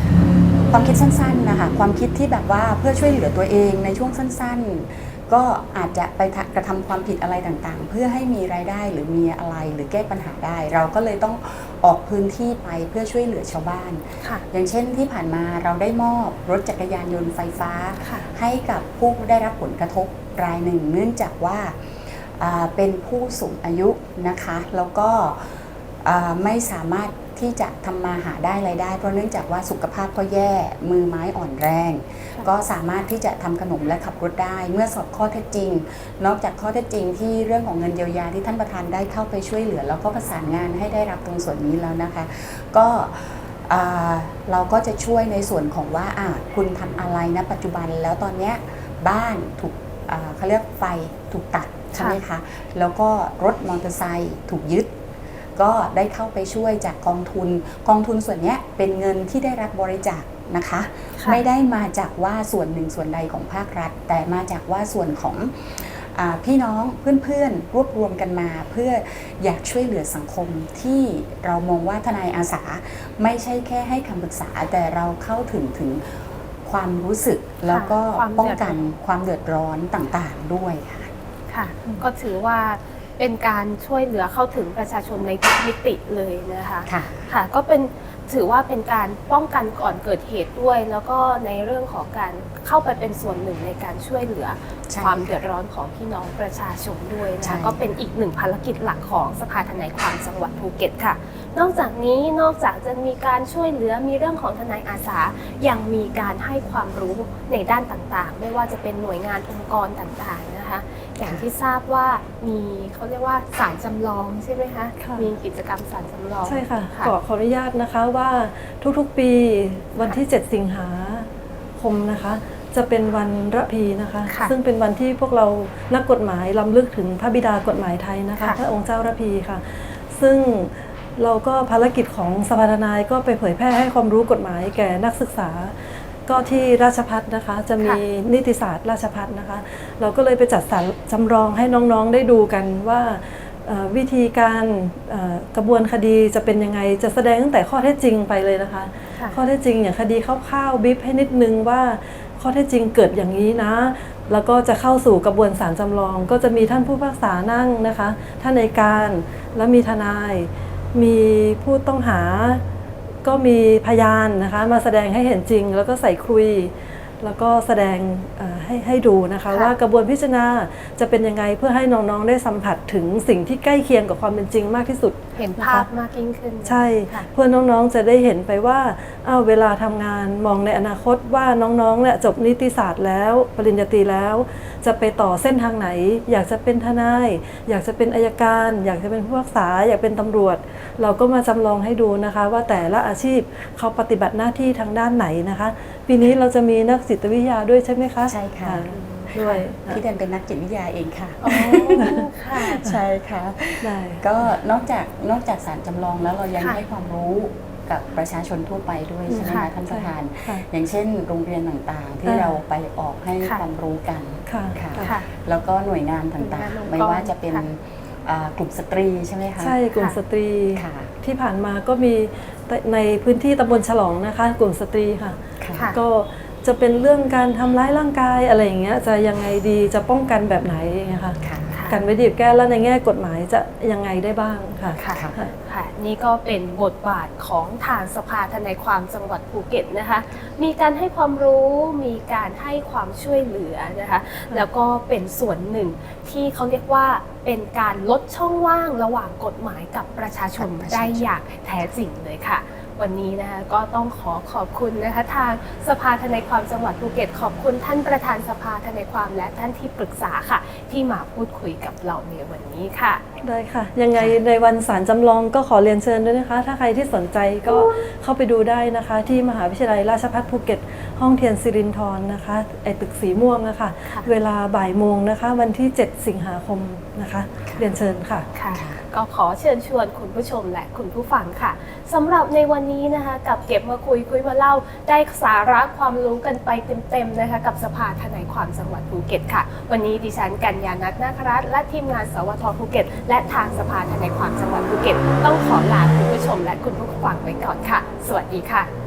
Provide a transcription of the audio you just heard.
ความคิดสั้นๆนะคะความคิดที่แบบว่าเพื่อช่วยเหลือตัวเองในช่วงสั้น ๆ ก็อาจจะไปทะกระทำความผิดอะไรต่างๆ เพื่อให้มีรายได้หรือมีอะไรหรือแก้ปัญหาได้ เราก็เลยต้องออกพื้นที่ไปเพื่อช่วยเหลือชาวบ้านค่ะอย่างเช่นที่ผ่านมาเราได้มอบรถจักรยานยนต์ไฟฟ้าค่ะให้กับผู้ได้รับผลกระทบรายหนึ่ง เนื่องจากว่าอ่าเป็นผู้สูงอายุนะคะ แล้วก็อ่าไม่สามารถ ที่จะทำมาหาได้รายได้ เพราะเนื่องจากว่าสุขภาพก็แย่มือไม้อ่อนแรงค่ะก็สามารถที่จะทำขนมและขับรถได้ เมื่อสอบข้อเท็จจริง นอกจากข้อเท็จจริงที่เรื่องของเงินเยียวยาที่ท่านประธานได้เข้าไปช่วยเหลือ แล้วก็ประสานงานให้ได้รับตรงส่วนนี้แล้วนะคะ ก็อ่าเราก็จะช่วยในส่วนของว่าอะคุณทำอะไรนะปัจจุบันแล้วตอนเนี้ยบ้านถูกอ่าเขาเรียกไฟถูกตัดใช่ไหมคะแล้วก็รถมอเตอร์ไซค์ถูกยึด ก็ได้เข้าไปช่วยจากกองทุน กองทุนส่วนเนี้ยเป็นเงินที่ได้รับบริจาคนะคะค่ะไม่ได้มาจากว่าส่วนหนึ่งส่วนใดของภาครัฐ แต่มาจากว่าส่วนของอาพี่น้องเพื่อนๆรวบรวมกันมา เพื่ออยากช่วยเหลือสังคมที่เรามองว่าทนายอาสา ไม่ใช่แค่ให้คำปรึกษาแต่เราเข้าถึงถึงความรู้สึกแล้วก็ความป้องกันเดือดร้อนความเดือดร้อนต่างๆด้วยค่ะ ค่ะ ก็ถือว่า เป็นการช่วยเหลือเข้าถึงประชาชนในทุกมิติเลยนะคะค่ะ ค่ะก็เป็นถือว่าเป็นการป้องกันก่อนเกิดเหตุด้วย แล้วก็ในเรื่องของการเข้าไปเป็นส่วนหนึ่งในการช่วยเหลือใช่ความค่ะเดือดร้อนของพี่น้องประชาชนด้วยนะใช่ คะก็เป็นอีกหนึ่งภารกิจหลักของสภาทนายความจังหวัดภูเก็ตค่ะ นอกจากนี้นอกจากจะมีการช่วยเหลือมีเรื่องของทนายอาสา ยังมีการให้ความรู้ในด้านต่างๆ ไม่ว่าจะเป็นหน่วยงานองค์กรต่างๆนะคะอย่างที่ทราบว่ามีเขาเรียกว่าศาลจำลองใช่ไหมคะค่ะมีกิจกรรมศาลจำลองใช่ค่ะค่ะขอขออนุญาตนะคะว่าทุกๆปีวันที่ 7 สิงหาคมนะคะจะเป็นวันระพีนะคะค่ะซึ่งเป็นวันที่พวกเรานักกฎหมายล้ำลึกถึงพระบิดากฎหมายไทยนะคะค่ะพระองค์เจ้าระพีค่ะ ซึ่ง เราก็ภารกิจของสภาทนายก็ไปเผยแพร่ให้ความรู้กฎหมายแก่นักศึกษา ก็ที่ราชพัฒนะคะ จะมีนิติศาสตร์ราชพัฒนะคะ เราก็เลยไปจัดสรรจำลองให้น้องๆได้ดูกันว่าเอ่อวิธีการเอ่อกระบวนคดีจะเป็นยังไงจะแสดงตั้งแต่ข้อเท็จจริงไปเลยนะคะค่ะข้อเท็จจริงอย่างคดีคร่าวๆบิ๊บให้นิดนึงว่าข้อเท็จจริงเกิดอย่างนี้นะ แล้วก็จะเข้าสู่กระบวนสารจำลอง ก็จะมีท่านผู้พิพากษานั่งนะคะท่านในยการและมีทนาย มีผู้ต้องหาก็มีพยานนะคะมาแสดงให้เห็นจริง แล้วก็ใส่ครุย แล้วก็แสดงเอ่อให้ให้ดูนะคะค่ะว่ากระบวนพิจารณาจะเป็นยังไงเพื่อให้น้องๆได้สัมผัสถึงสิ่งที่ใกล้เคียงกับความเป็นจริงมากที่สุด เห็นภาพมากยิ่งขึ้น ใช่ค่ะเพื่อน้องๆจะได้เห็นไปว่าอ้าวเวลาทำงานมองในอนาคตว่าน้องๆเนี่ยจบนิติศาสตร์แล้ว ปริญญาตรีแล้ว จะไปต่อเส้นทางไหน อยากจะเป็นทนาย อยากจะเป็นอายการ อยากจะเป็นผู้พิพากษา อยากเป็นตำรวจ เราก็มาจำลองให้ดูนะคะ ว่าแต่ละอาชีพเขาปฏิบัติหน้าที่ทางด้านไหนนะคะ ปีนี้เราจะมีนักจิตวิทยาด้วยใช่ไหมคะใช่ค่ะอ่า ด้วย พี่เดนเป็นนักจิตวิทยาเองค่ะอ๋อค่ะใช่ค่ะได้ก็นอกจากนอกจากสารจำลองแล้วเรายังค่ะให้ความรู้กับประชาชนทั่วไปด้วยใช่ไหมค่ะคะท่านประธานค่ะอย่างเช่น โรงเรียนต่างๆ ที่อ่าเราไปออกให้ค่ะความรู้กันค่ะค่ะค่ะค่ะแล้วก็หน่วยงานต่างหน่วยงานองค์กรๆไม่ว่าจะเป็นค่ะอ่ากลุ่มสตรีใช่ไหมคะใช่กลุ่มค่ะสตรีค่ะที่ผ่านมาก็มีในพื้นที่ตำบลฉลองนะคะ กลุ่มสตรีค่ะค่ะก็ จะเป็นเรื่องการทำร้ายร่างกายอะไรอย่างเงี้ยจะยังไงดีจะป้องกันแบบไหนอย่างเงี้ยค่ะค่ะกันไว้ดีบแก้แล้วในแง่กฎหมายจะยังไงได้บ้างค่ะค่ะค่ะค่ะนี่ก็เป็นบทบาทของทางสภาทนายความจังหวัดภูเก็ตนะคะ มีการให้ความรู้มีการให้ความช่วยเหลือนะคะแล้วก็เป็นส่วนหนึ่งที่เขาเรียกว่าเป็นการลดช่องว่างระหว่างกฎหมายกับประชาชนกับประชาชนได้อย่างแท้จริงเลยค่ะ วันนี้นะคะก็ต้องขอขอบคุณนะคะทางสภาทนายความจังหวัดภูเก็ต ขอบคุณท่านประธานสภาทนายความและท่านที่ปรึกษาค่ะ ที่มาพูดคุยกับเราในวันนี้ค่ะ ได้ค่ะ ยังไงในวันศาลจำลองก็ขอเรียนเชิญด้วยนะคะ ถ้าใครที่สนใจก็เข้าไปดูได้นะคะ ที่มหาวิทยาลัยราชภัฏภูเก็ต ห้องเทียนสิรินทรนะคะไอตึกสีม่วงนะคะค่ะเวลาบ่ายโมงนะคะ วันที่ 7 สิงหาคมนะคะ เรียนเชิญค่ะ ค่ะค่ะ ก็ขอเชิญชวนคุณผู้ชมและคุณผู้ฟังค่ะสำหรับในวันนี้นะคะ กับเก็บมาคุยคุยมาเล่า ได้สาระความรู้กันไปเต็มๆนะคะกับสภาทนายความจังหวัดภูเก็ตค่ะ วันนี้ดิฉันกัญญานัทนาครัตและทีมงานสวทภูเก็ต และทางสภาทนายความจังหวัดภูเก็ต ต้องขอลาคุณผู้ชมและคุณผู้ฟังไปก่อนค่ะ สวัสดีค่ะ